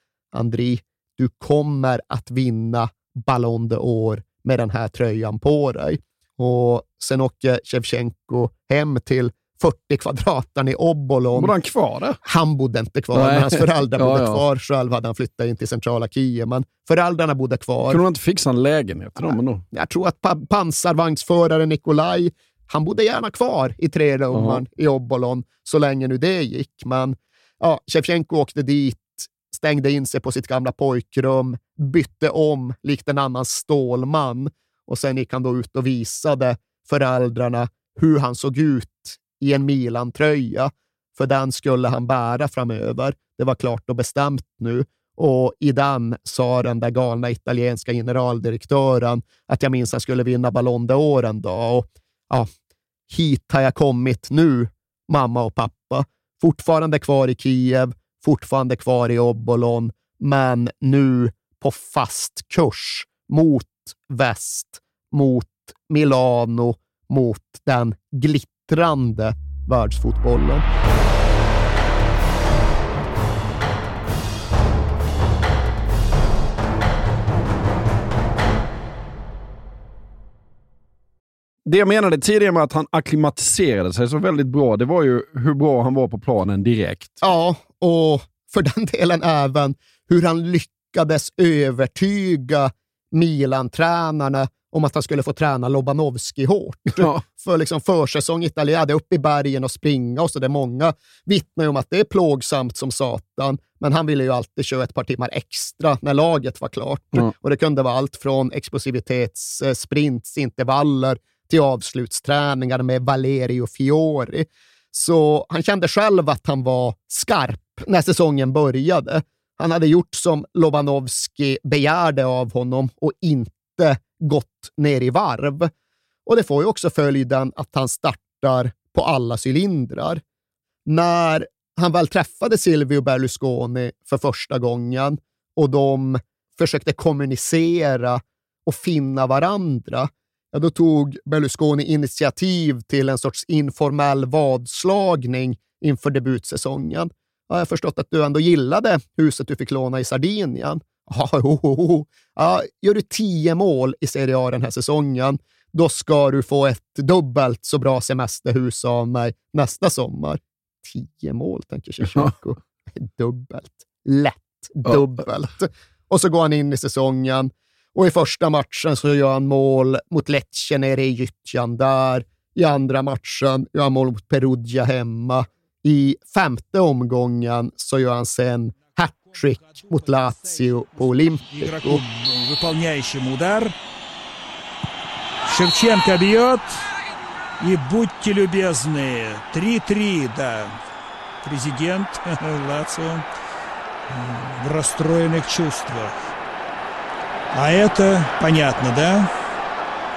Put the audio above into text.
Andri, du kommer att vinna Ballon d'Or med den här tröjan på dig. Och sen åker Shevchenko hem till 40 kvadraten i Obolon. Var han kvar där? Han bodde inte kvar, Nej. men hans föräldrar Ja, bodde ja. kvar. Själv hade han flyttat in till centrala Kiev, men föräldrarna bodde kvar. Kunde man inte fixa en lägenhet till dem ändå? Jag tror att pa- pansarvagnsföraren Nikolaj, han bodde gärna kvar i trerummaren i Obolon så länge nu det gick. Men ja, Shevchenko åkte dit, stängde in sig på sitt gamla pojkrum, bytte om likt en annan stålman och sen gick han då ut och visade föräldrarna hur han såg ut i en Milan-tröja, för den skulle han bära framöver. Det var klart och bestämt nu. Och i den sa den där galna italienska generaldirektören att jag minns han skulle vinna Ballon d'Or en dag. Och, ja, hit har jag kommit nu, mamma och pappa. Fortfarande kvar i Kiev, fortfarande kvar i Obolon, men nu på fast kurs mot väst, mot Milano, mot den glittrande världsfotbollen. Det jag menade tidigare med att han akklimatiserade sig så väldigt bra, det var ju hur bra han var på planen direkt. Ja, och för den delen även hur han lyckades övertyga Milan-tränarna om att han skulle få träna Lobanovski hårt. Ja. För liksom försäsong Italien, upp i bergen och springa och så. Det många vittnar om att det är plågsamt som satan, men han ville ju alltid köra ett par timmar extra när laget var klart. Ja. Och Det kunde vara allt från explosivitetssprints, intervaller till avslutsträningar med Valerio Fiori. Så han kände själv att han var skarp när säsongen började. Han hade gjort som Lobanovski begärde av honom och inte gått ner i varv. Och det får ju också följden att han startar på alla cylindrar. När han väl träffade Silvio Berlusconi för första gången och de försökte kommunicera och finna varandra, ja, då tog Berlusconi initiativ till en sorts informell vadslagning inför debutsäsongen. Jag har förstått att du ändå gillade huset du fick låna i Sardinien. Ja, oh, oh, oh. ja, gör du tio mål i Serie A den här säsongen, då ska du få ett dubbelt så bra semesterhus av mig nästa sommar. Tio mål, tänker Shevchenko. dubbelt. Lätt dubbelt. Och så går han in i säsongen och i första matchen så gör han mål mot Lecce nere i gyttjan där. I andra matchen gör han mål mot Perugia hemma. I femte omgången så gör han sen hattrick mot Lazio på Olympico. Шевченко бьет. И будьте любезны. 3-3, да. Президент Лацио в расстроенных чувствах. А это понятно, да?